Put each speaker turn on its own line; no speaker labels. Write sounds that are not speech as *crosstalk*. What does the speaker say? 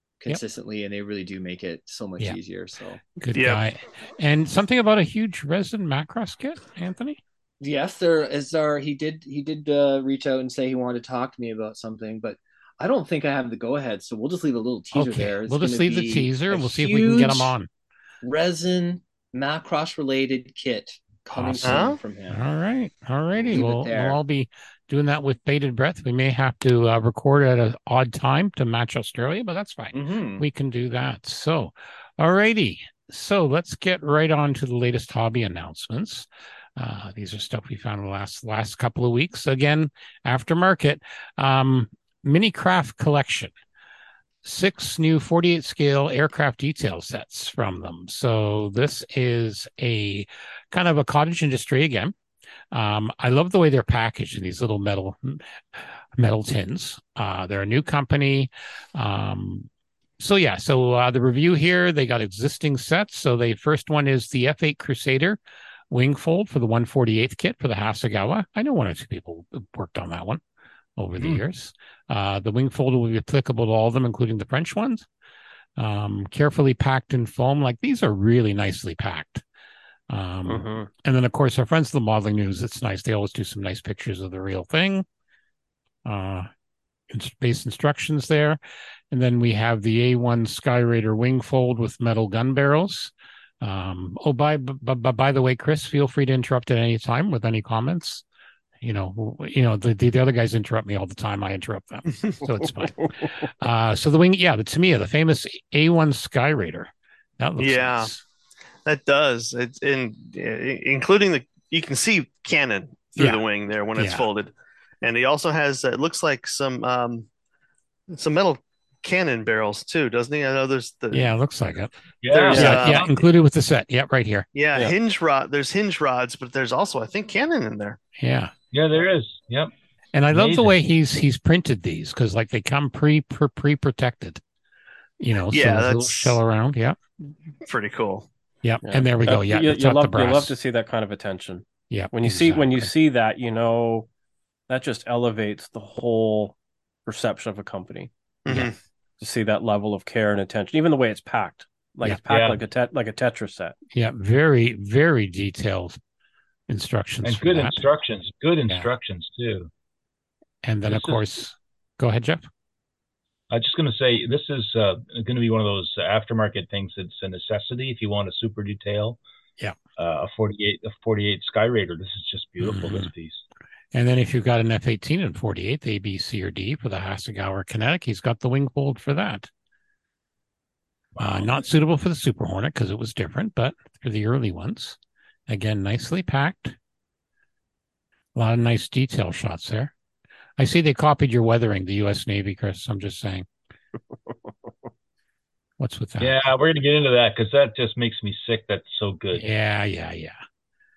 consistently, and they really do make it so much
Yeah.
easier. So
good
Yep.
guy. And something about a huge resin Macross kit, Anthony?
yes, there is there. He did he did uh, reach out and say he wanted to talk to me about something, but I don't think I have the go ahead. So we'll just leave a little teaser
Okay.
there. It's
We'll just leave the teaser and we'll see if we can get them on.
Resin Macross related kit coming
Awesome.
soon from him.
All right. All righty. We'll, we'll all be doing that with bated breath. We may have to uh, record at an odd time to match Australia, but that's fine.
Mhm.
we can do that. So, all righty. So let's get right on to the latest hobby announcements. Uh, these are stuff we found in the last last couple of weeks. Again, aftermarket um, mini craft collection. Six new 48 scale aircraft detail sets from them. So this is a kind of a cottage industry again. Um, I love the way they're packaged in these little metal metal tins. Uh, they're a new company. Um, so yeah, so uh, the review here, they got existing sets. So the first one is the F8 Crusader wing fold for the 148th kit for the Hasegawa. I know one or two people worked on that one. Over the
Hmm.
years. Uh, the wing folder will be applicable to all of them, including the French ones. Um, carefully packed in foam. Like these are really nicely packed. Um,
Mhm.
and then, of course, our friends at the Modeling News, it's nice. They always do some nice pictures of the real thing. Uh, instructions there. And then we have the A1 Skyraider wing fold with metal gun barrels. Um, oh, by, by, by the way, Chris, feel free to interrupt at any time with any comments. You know, you know, the, the, the other guys interrupt me all the time. I interrupt them. So it's fine. *laughs* Uh, so the wing, yeah, the Tamiya, the famous A1 Skyraider. That looks
Yeah.
nice.
That does. It's in including the you can see cannon through
Yeah.
the wing there when it's
Yeah.
folded. And he also has it looks like some um some metal cannon barrels too, doesn't he? I know there's the
Yeah, it looks like it.
Yeah,
Yeah,
uh,
yeah, included with the set. Yeah, right here.
yeah,
Yeah.
hinge rod there's hinge rods, but there's also I think cannon in there.
Yeah.
yeah, there is. Yep.
And I love the way he's he's printed these because like they come pre pre pre protected. You know,
Yeah,
there's a little
that's-
shell around. Yeah,
Pretty cool.
Yep.
Yeah.
and there we go.
Uh,
Yeah,
you, you love you love to see that kind of attention.
Yeah,
When you see when you see that, you know that just elevates the whole perception of a company.
Yeah.
To see that level of care and attention, even the way it's packed, like
Yeah.
it's packed
Yeah.
like a tet like a Tetris set.
yeah, very very detailed instructions
And good
that.
instructions. Good instructions too.
and then of
this is-
course, go ahead, Geoff.
I'm just going to say this is uh, going to be one of those aftermarket things that's a necessity if you want a super detail.
Yeah.
Uh, a 48 a 48 Skyraider. This is just beautiful. This piece.
And then if you've got an F eighteen and forty eight, the A, B, C, or D for the Hasegawa Kinetic, he's got the wing fold for that. Uh, not suitable for the Super Hornet because it was different, but for the early ones, again, nicely packed. A lot of nice detail shots there. I see they copied your weathering, the U.S. Navy, Chris. I'm just saying. *laughs* What's with that?
Yeah, we're going to get into that because that just makes me sick. That's so good.
yeah, yeah, yeah.